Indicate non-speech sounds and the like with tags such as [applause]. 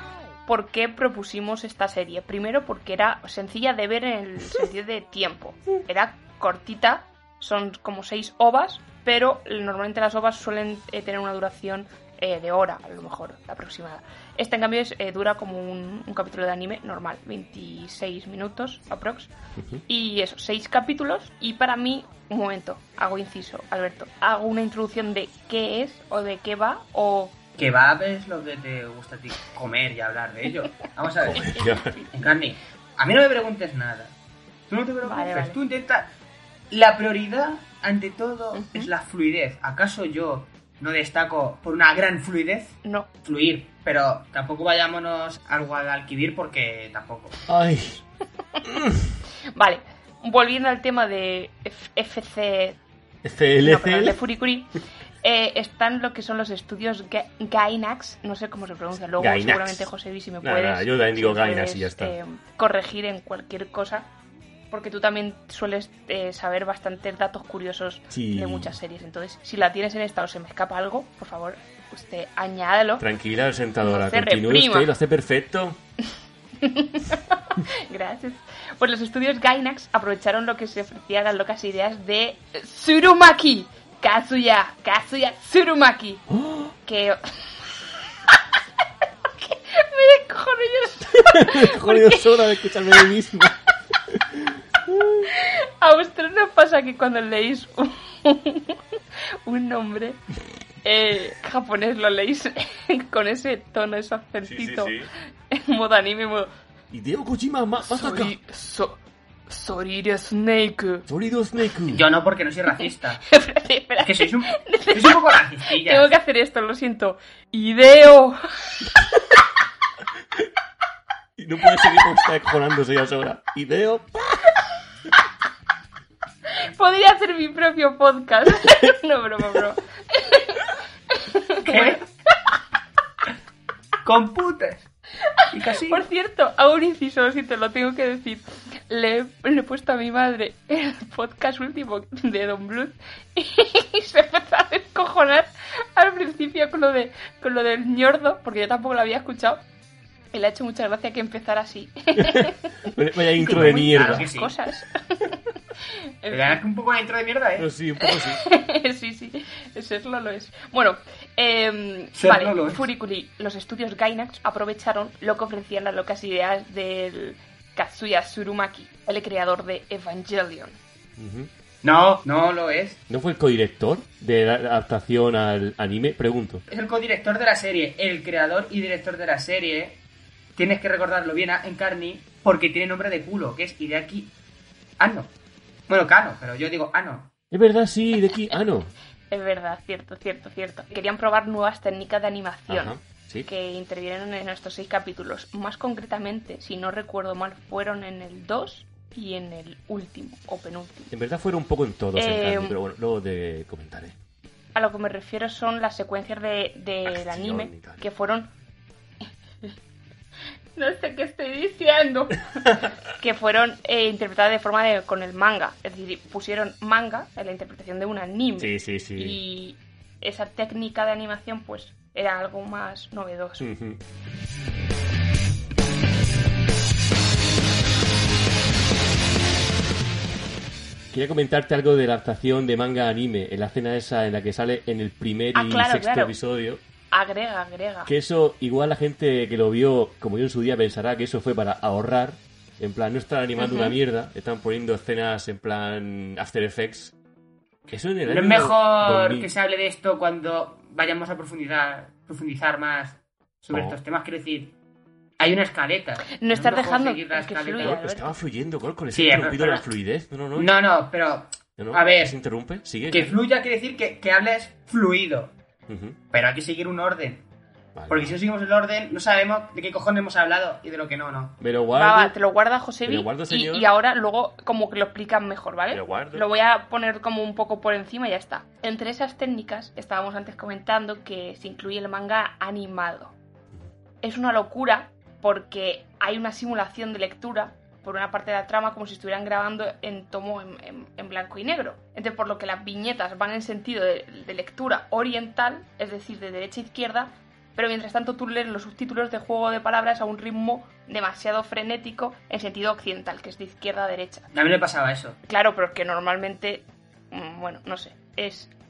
¿Por qué propusimos esta serie? Primero porque era sencilla de ver en el sentido de tiempo. Era cortita, son como seis ovas, pero normalmente las ovas suelen eh, tener una duración eh, de hora, a lo mejor, aproximada. Esta, en cambio, es, eh, dura como un, un capítulo de anime normal, 26 minutos aprox. Y eso, seis capítulos. Y para mí, un momento, hago inciso, Alberto, hago una introducción de qué es o de qué va o... Kebab es lo que te gusta a ti comer y hablar de ello. [laughs] Vamos a ver. [laughs] Encarni, a mí no me preguntes nada. Tú no te preocupes, Vale, vale. tú intenta. La prioridad, ante todo, es la fluidez. ¿Acaso yo no destaco por una gran fluidez? No, Fluir, pero tampoco vayámonos al Guadalquivir porque tampoco. Ay, [laughs] Vale, volviendo al tema de FC, no, perdón, FLCL. de Furikuri, eh, están lo que son los estudios Ga- Gainax, no sé cómo se pronuncia, luego Gainax. seguramente José si me puedes, nada, yo también digo si me Gainax y puedes, ya está. eh, corregir en cualquier cosa, porque tú también sueles eh, saber bastantes datos curiosos Sí. de muchas series, entonces si la tienes en esta o se me escapa algo, por favor, usted añádalo. Tranquila, sentadora. No se Continúe usted, lo hace perfecto. [laughs] Gracias. Pues los estudios Gainax aprovecharon lo que se ofrecía las locas ideas de Tsurumaki. Kazuya, Kazuya Tsurumaki. [gasps] Que... [laughs] que me descojono yo. [laughs] Joder, es hora de escucharme mismo. A vosotros nos pasa que cuando leéis un, [laughs] un nombre eh, japonés lo leéis [laughs] con ese tono, ese acentito en modo anime, en modo... Hideo Kojima, ma. Sori, so, Sorire Snake. Sorido Snake. Yo no, porque no soy racista. [laughs] Espérate, espérate. Es que sois un, sois un poco racistilla. Tengo que hacer esto, lo siento. Ideo. Y no puede seguir como está acojonándose ya sola. Hideo. Podría hacer mi propio podcast. [laughs] no, broma, broma. ¿Qué? Computes. Y casi. Por cierto, hago un inciso, lo siento, lo tengo que decir. Le, le he puesto a mi madre el podcast último de Don Bluth y [laughs] se empezó a descojonar al principio con lo de con lo del ñordo, porque yo tampoco lo había escuchado. Y le ha hecho mucha gracia que empezara así. [laughs] Vaya intro de mierda. Cosas. [laughs] En ¿Verdad que un poco una intro de mierda, eh? sí, un poco sí. [laughs] sí, sí, serlo lo es. Bueno, eh, Serlo vale, lo es. Furikuri, los estudios Gainax aprovecharon lo que ofrecían las locas ideas del Kazuya Tsurumaki, el creador de Evangelion. No, no lo es. ¿No fue el codirector de la adaptación al anime? Pregunto. Es el codirector de la serie, el creador y director de la serie. Tienes que recordarlo bien a Encarni porque tiene nombre de culo, que es Hideaki Anno. Bueno, Kano, pero yo digo Ano. Es verdad, sí, de aquí. Ah, no. [laughs] Es verdad, cierto, cierto, cierto. Querían probar nuevas técnicas de animación Ajá, sí. que intervinieron en estos seis capítulos. Más concretamente, si no recuerdo mal, fueron en el 2 y en el último o penúltimo. En verdad fueron un poco en todos, en Eh, Carni, pero bueno, luego te comentaré. A lo que me refiero son las secuencias de, del anime que fueron. No sé qué estoy diciendo. [laughs] que fueron eh, interpretadas de forma de con el manga. Es decir, pusieron manga en la interpretación de un anime. Sí, sí, sí. Y esa técnica de animación, pues, era algo más novedoso. Quería comentarte algo de la adaptación de manga a anime, en la escena esa en la que sale en el primer Ah, y claro, sexto claro. episodio. Agrega, agrega. Que eso, igual la gente que lo vio, como yo en su día, pensará que eso fue para ahorrar. En plan, no están animando Ujú. una mierda, están poniendo escenas en plan After Effects. Eso en el Pero es mejor 2000. que se hable de esto cuando vayamos a profundizar, profundizar más sobre Oh. estos temas. Quiero decir, hay una escaleta. No estás dejando seguir la que fluya. No, estaba fluyendo, Corco, Sí, he interrumpido pero- la fluidez. No, no, no. No, no, pero No, no, a ver. ¿Se interrumpe? Sigue. que fluya quiere decir que, que hables fluido. Pero hay que seguir un orden. Vale. Porque si no seguimos el orden, no sabemos de qué cojones hemos hablado y de lo que no, no. Me lo Va, guardo. va, te lo guarda José Me lo guardo, y, ahora luego como que lo explican mejor, ¿vale? Me lo guardo. Lo voy a poner como un poco por encima y ya está. Entre esas técnicas estábamos antes comentando que se incluye el manga animado. Es una locura porque hay una simulación de lectura por una parte de la trama como si estuvieran grabando en tomo en, en- en blanco y negro. Entonces por lo que las viñetas van en sentido de, de lectura oriental, es decir, de derecha a izquierda, pero mientras tanto tú lees los subtítulos de juego de palabras a un ritmo demasiado frenético en sentido occidental, que es de izquierda a derecha. A mí me pasaba eso. Claro, pero que normalmente, mm, bueno, no sé, es...